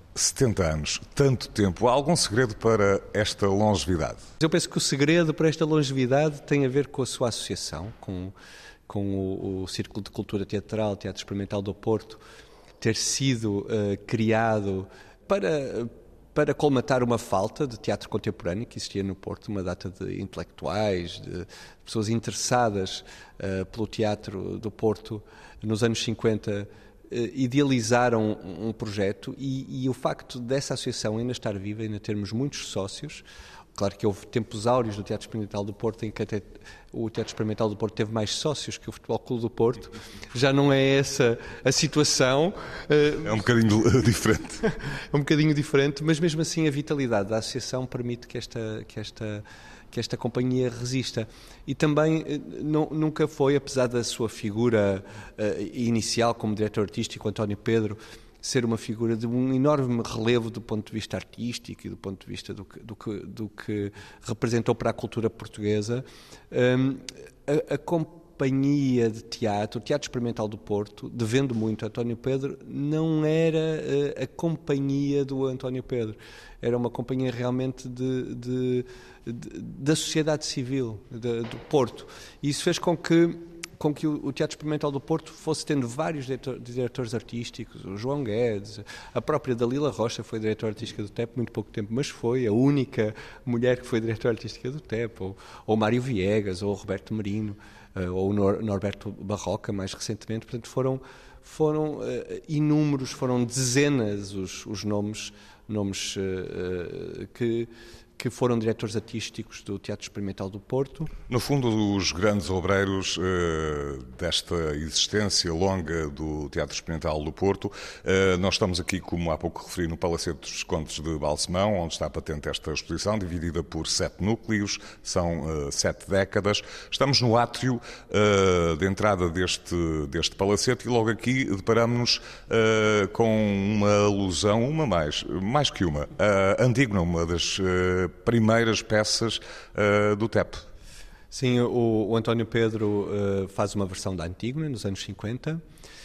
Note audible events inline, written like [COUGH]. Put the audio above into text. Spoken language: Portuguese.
70 anos, tanto tempo. Há algum segredo para esta longevidade? Eu penso que o segredo para esta longevidade tem a ver com a sua associação, com, com o, o Círculo de Cultura Teatral, Teatro Experimental do Porto, ter sido uh, criado para, para colmatar uma falta de teatro contemporâneo que existia no Porto, uma data de intelectuais, de pessoas interessadas uh, pelo teatro do Porto nos anos 50 eh, idealizaram um, projeto e, e, o facto dessa associação ainda estar viva, ainda termos muitos sócios, claro que houve tempos áureos do Teatro Experimental do Porto em que até o Teatro Experimental do Porto teve mais sócios que o Futebol Clube do Porto, já não é essa a situação. É um bocadinho [LAUGHS] diferente. [LAUGHS] é um bocadinho diferente, mas mesmo assim a vitalidade da associação permite que esta, que esta que esta companhia resista. E também eh, não, nunca foi, apesar da sua figura uh, inicial como diretor artístico, António Pedro, ser uma figura de um enorme relevo do ponto de vista artístico e do ponto de vista do que, do que, do que representou para a cultura portuguesa, um, a, a companhia de teatro, o Teatro Experimental do Porto, devendo muito a António Pedro, não era uh, a companhia do António Pedro. Era uma companhia realmente de, de, de da sociedade civil de, do Porto. E isso fez com que com que o, Teatro Experimental do Porto fosse tendo vários diretor, diretores artísticos, o João Guedes, a própria Dalila Rocha foi diretora artística do TEP muito pouco tempo, mas foi a única mulher que foi diretora artística do TEP, ou, ou Mário Viegas, ou Roberto Merino. Eh, ou Norberto Barroca, mais recentemente. Portanto, foram, foram uh, inúmeros, foram dezenas os, os nomes, nomes uh, que que foram diretores artísticos do Teatro Experimental do Porto. No fundo, os grandes obreiros eh, desta existência longa do Teatro Experimental do Porto. Eh, nós estamos aqui, como há pouco referi, no Palacete dos Contos de Balsemão, onde está patente esta exposição, dividida por sete núcleos, são eh, sete décadas. Estamos no átrio eh, de entrada deste, deste palacete e logo aqui deparamos-nos eh, com uma alusão, uma mais, mais que uma, a Antígona, uma das eh, primeiras peças uh, do TEP. Sim, o, o António Pedro uh, faz uma versão da Antígona nos anos 50.